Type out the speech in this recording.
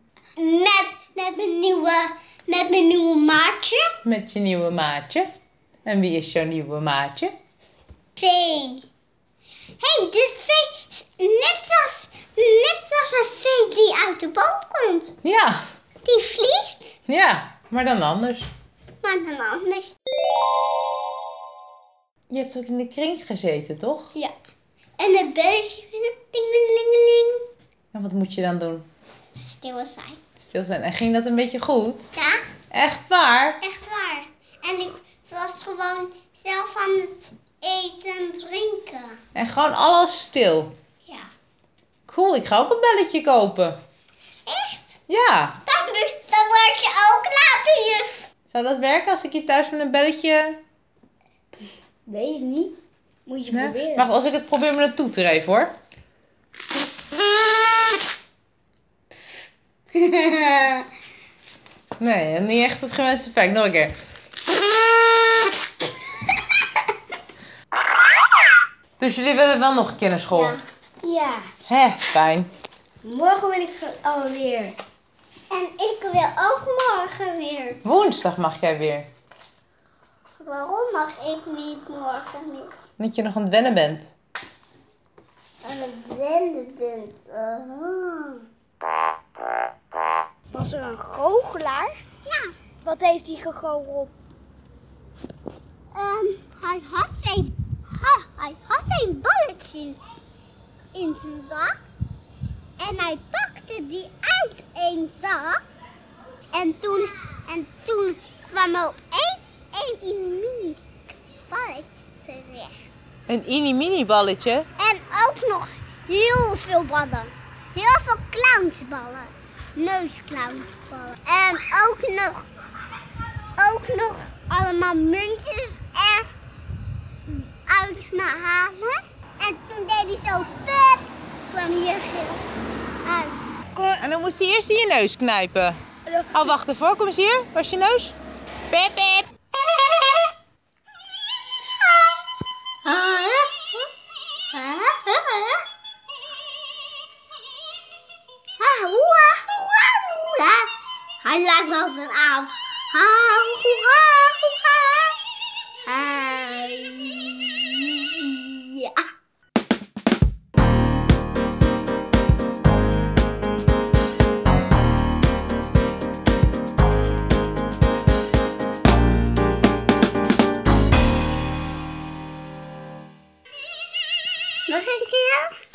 Met, met, mijn nieuwe, met mijn nieuwe maatje. Met je nieuwe maatje. En wie is jouw nieuwe maatje? Vee. hey, dit vee is net als, net als een vee die uit de boom komt. Ja, Die vliegt, ja, maar dan anders. maar dan anders. Je hebt ook in de kring gezeten, toch? Ja. En een belletje, dingelingeling. En wat moet je dan doen? Stil zijn. Stil zijn. En ging dat een beetje goed? Ja? Echt waar? Echt waar. En ik was gewoon zelf aan het eten en drinken. En gewoon alles stil. Ja. Cool, ik ga ook een belletje kopen. Echt? Ja. Dan, dan word je ook later juf. Zou dat werken als ik hier thuis met een belletje... Weet ik niet. Moet je Nee? proberen. Wacht, als ik het probeer me naartoe te even hoor. Nee, niet echt het gewenste effect. Nog een keer. Dus jullie willen wel nog een keer naar school? Ja. Ja. Hè, fijn. Morgen ben ik er alweer. en ik wil ook morgen weer. Woensdag mag jij weer. Waarom mag ik niet morgen weer? Omdat je nog aan het wennen bent. En het blinde bent. Was er een goochelaar? Ja, Wat heeft hij gegoocheld? ehm, hij had een, ha, hij had een balletje in zijn zak. En hij pakte die uit een zak. En toen, en toen kwam er opeens een mini balletje terecht. Een mini balletje. En ook nog heel veel ballen. Heel veel clownsballen. Neusclownsballen. En ook nog, ook nog allemaal muntjes er uit me halen. En toen deed hij zo pep, kwam hier geel uit. En dan moest hij eerst in je neus knijpen. Oh, wacht ervoor. Kom eens hier. Waar is je neus? Pip, pip. Ah, Hij lijkt me altijd af. Hau, hoeha, hoeha. Eh, ja. Nog een keer?